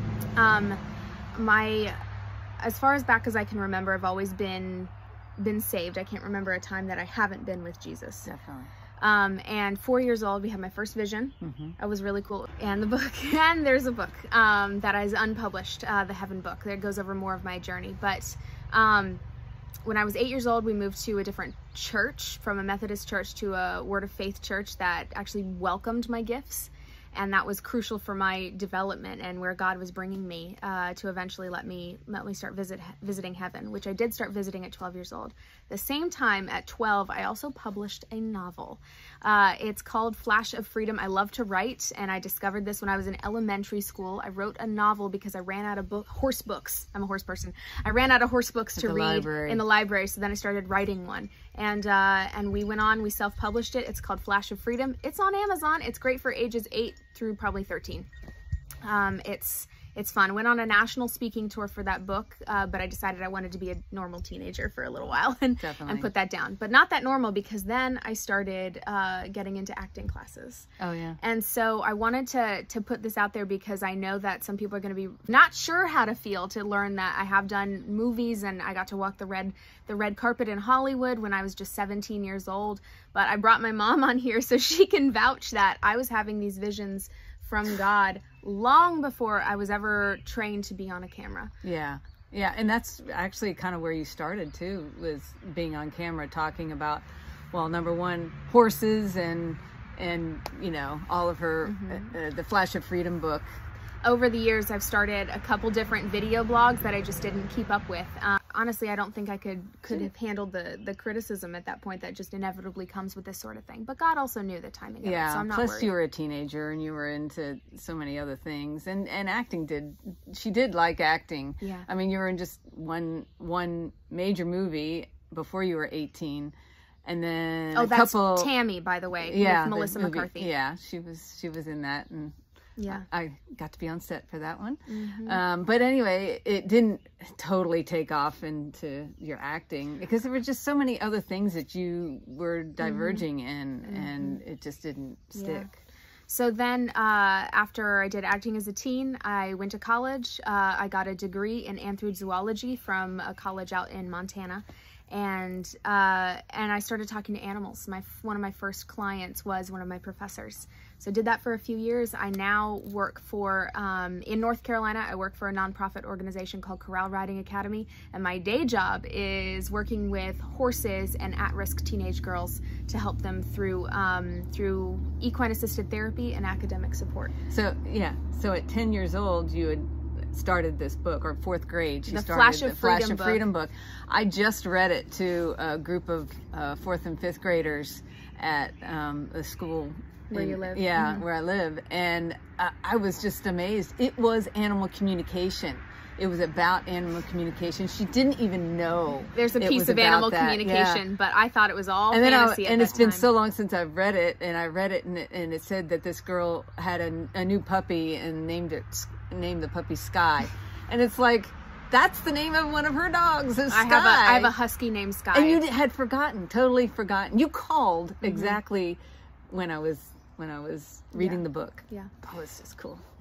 um, my as far as back as I can remember, I've always been been saved. I can't remember a time that I haven't been with Jesus. Definitely. Um, and four years old, we had my first vision. Mm-hmm. That was really cool. And the book, and there's a book um, that is unpublished, uh, the Heaven book, that goes over more of my journey. But um, when I was eight years old, we moved to a different church, from a Methodist church to a Word of Faith church that actually welcomed my gifts and that was crucial for my development and where God was bringing me uh, to eventually let me let me start visit visiting heaven, which I did start visiting at 12 years old. The same time at 12, I also published a novel. Uh, it's called Flash of Freedom. I love to write, and I discovered this when I was in elementary school. I wrote a novel because I ran out of book horse books. I'm a horse person. I ran out of horse books At to read library. in the library, so then I started writing one, and uh, and we went on. We self-published it. It's called Flash of Freedom. It's on Amazon. It's great for ages eight through probably 13. Um, it's it's fun. Went on a national speaking tour for that book, uh, but I decided I wanted to be a normal teenager for a little while and, Definitely. and put that down. But not that normal because then I started uh, getting into acting classes. Oh yeah. And so I wanted to to put this out there because I know that some people are going to be not sure how to feel to learn that I have done movies and I got to walk the red the red carpet in Hollywood when I was just 17 years old. But I brought my mom on here so she can vouch that I was having these visions from God long before I was ever trained to be on a camera. Yeah. Yeah, and that's actually kind of where you started too, was being on camera talking about, well, number one, horses and and you know all of her uh, uh, the Flash of Freedom book. over the years i've started a couple different video blogs that i just didn't keep up with uh, honestly i don't think i could could have handled the the criticism at that point that just inevitably comes with this sort of thing but god also knew the timing of it Yeah. so i'm not Plus, worried you were a teenager and you were into so many other things, and and acting did she did like acting. Yeah. I mean, you were in just one one major movie before you were eighteen, and then oh a that's couple. tammy by the way yeah, with melissa mccarthy Yeah, she was she was in that, and yeah I got to be on set for that one. Mm-hmm. Um, but anyway, it didn't totally take off into your acting because there were just so many other things that you were diverging in, and it just didn't stick. So then, uh, after I did acting as a teen, I went to college. Uh, I got a degree in anthrozoology from a college out in Montana, and uh, and I started talking to animals. My one of my first clients was one of my professors. So I did that for a few years. I now work for um, in North Carolina. I work for a nonprofit organization called Corral Riding Academy, and my day job is working with horses and at-risk teenage girls to help them through um, through equine-assisted therapy and academic support. So yeah, so at ten years old, you had started this book, or fourth grade, she The started Flash of the Flash Freedom of book. Freedom book. I just read it to a group of uh, fourth and fifth graders at um, the school Where you live. Yeah, Mhm. where I live, and uh, I was just amazed. It was animal communication. It was about animal communication. She didn't even know There's a piece of animal that. Yeah communication, but I thought it was all and then I, and it's been so long since I've read it, and I read it, and it, and it said that this girl had a, a new puppy and named it named the puppy Sky, and it's like that's the name of one of her dogs. Is I have a I have a husky named Sky. and you had forgotten, totally forgotten. You called Mm-hmm. exactly when I was when I was reading Yeah. the book. yeah. Oh, it's just cool.